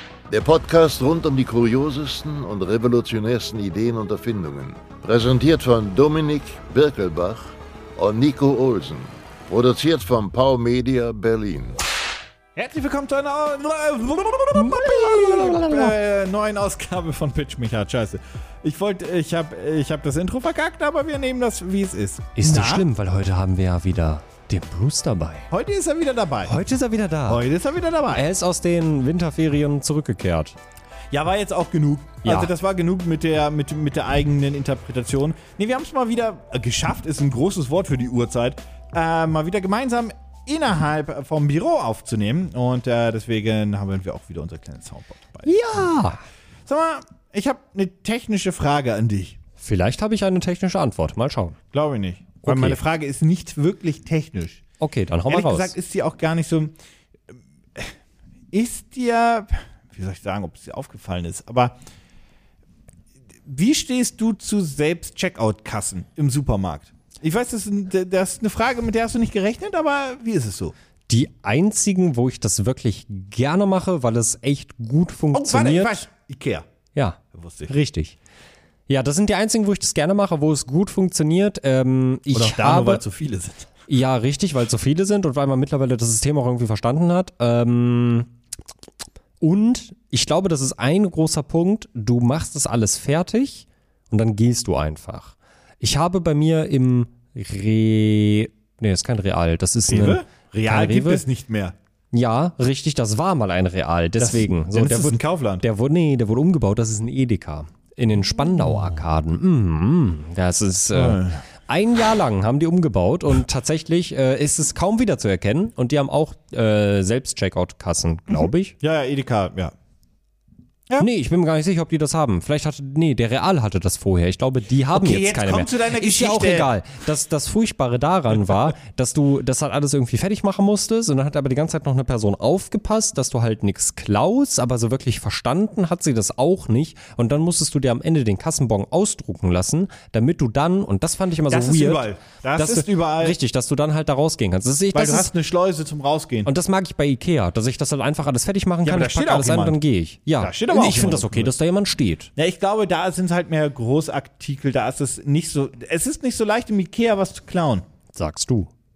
Der Podcast rund um die kuriosesten und revolutionärsten Ideen und Erfindungen. Präsentiert von Dominik Birkelbach und Nico Olsen. Produziert von Pau Media Berlin. Herzlich willkommen zu einer äh, neuen Ausgabe von Pitch Mich hart. Scheiße. Ich wollte, ich habe ich hab das Intro verkackt, aber wir nehmen das, wie es ist. Ist Na? nicht schlimm, weil heute haben wir ja wieder den Bruce dabei. Heute ist er wieder dabei. Heute ist er wieder da. Heute ist er wieder dabei. Er ist aus den Winterferien zurückgekehrt. Ja, war jetzt auch genug. Ja. Also das war genug mit der, mit, mit der eigenen Interpretation. Nee, wir haben es mal wieder äh, geschafft, ist ein großes Wort für die Uhrzeit, äh, mal wieder gemeinsam innerhalb vom Büro aufzunehmen. Und äh, deswegen haben wir auch wieder unser kleines Soundboard dabei. Ja. Sag mal, ich habe eine technische Frage an dich. Vielleicht habe ich eine technische Antwort. Mal schauen. Glaube ich nicht. Weil Okay. meine Frage ist nicht wirklich technisch. Okay, dann hau mal Ehrlich raus. gesagt ist sie auch gar nicht so. ähm, Ist dir, wie soll ich sagen, ob es dir aufgefallen ist, aber wie stehst du zu Selbst-Checkout-Kassen im Supermarkt? Ich weiß, das ist, ein- das ist eine Frage, mit der hast du nicht gerechnet, aber wie ist es so? Oh, Die einzigen, wo ich das wirklich gerne mache, weil es echt gut Oh, ich funktioniert. weiß. Ikea. ja, Wusste ich. richtig. Ja, das sind die einzigen, wo ich das gerne mache, wo es gut funktioniert. Ähm, ich Oder auch da, nur, habe weil zu viele sind. Ja, richtig, weil es so viele sind und weil man mittlerweile das System auch irgendwie verstanden hat. Ähm, und ich glaube, das ist ein großer Punkt. Du machst das alles fertig und dann gehst du einfach. Ich habe bei mir im Re. Nee, ist kein Real. Das ist Rewe? eine. Real kein gibt Rewe. es nicht mehr. Ja, richtig, das war mal ein Real. Deswegen. Das, so, so, der, ist es wurde, ein Kaufland. der wurde. Nee, der wurde umgebaut. Das ist ein Edeka. In den Spandau-Arkaden. Mm, mm. Das ist. Äh, ein Jahr lang haben die umgebaut und tatsächlich äh, ist es kaum wieder zu erkennen. Und die haben auch äh, Selbst-Checkout-Kassen, glaube ich. ja, ja, Edeka, ja. Nee, ich bin mir gar nicht sicher, ob die das haben. Vielleicht hatte, nee, der Real hatte das vorher. Ich glaube, die haben Okay, jetzt, jetzt keine komm mehr. zu deiner Ist ja auch Geschichte. egal. Das, das Furchtbare daran war, dass du das halt alles irgendwie fertig machen musstest und dann hat aber die ganze Zeit noch eine Person aufgepasst, dass du halt nichts klaust, aber so wirklich verstanden hat sie das auch nicht. Und dann musstest du dir am Ende den Kassenbon ausdrucken lassen, damit du dann, und das fand ich immer Das so ist weird. überall. Das dass ist du, überall. Richtig, dass du dann halt da rausgehen kannst. Das, ist- Weil das du ist, hast eine Schleuse zum Rausgehen. und das mag ich bei Ikea, dass ich das halt einfach alles fertig machen kann. aber da ich pack steht auch alles ein und jemand. dann gehe ich. Ja, Da steht aber auch ich finde das jemand. okay, dass da jemand steht. Ja, ich glaube, da sind halt mehr Großartikel, da ist es nicht so, es ist nicht so leicht im Ikea was zu klauen. Sagst du.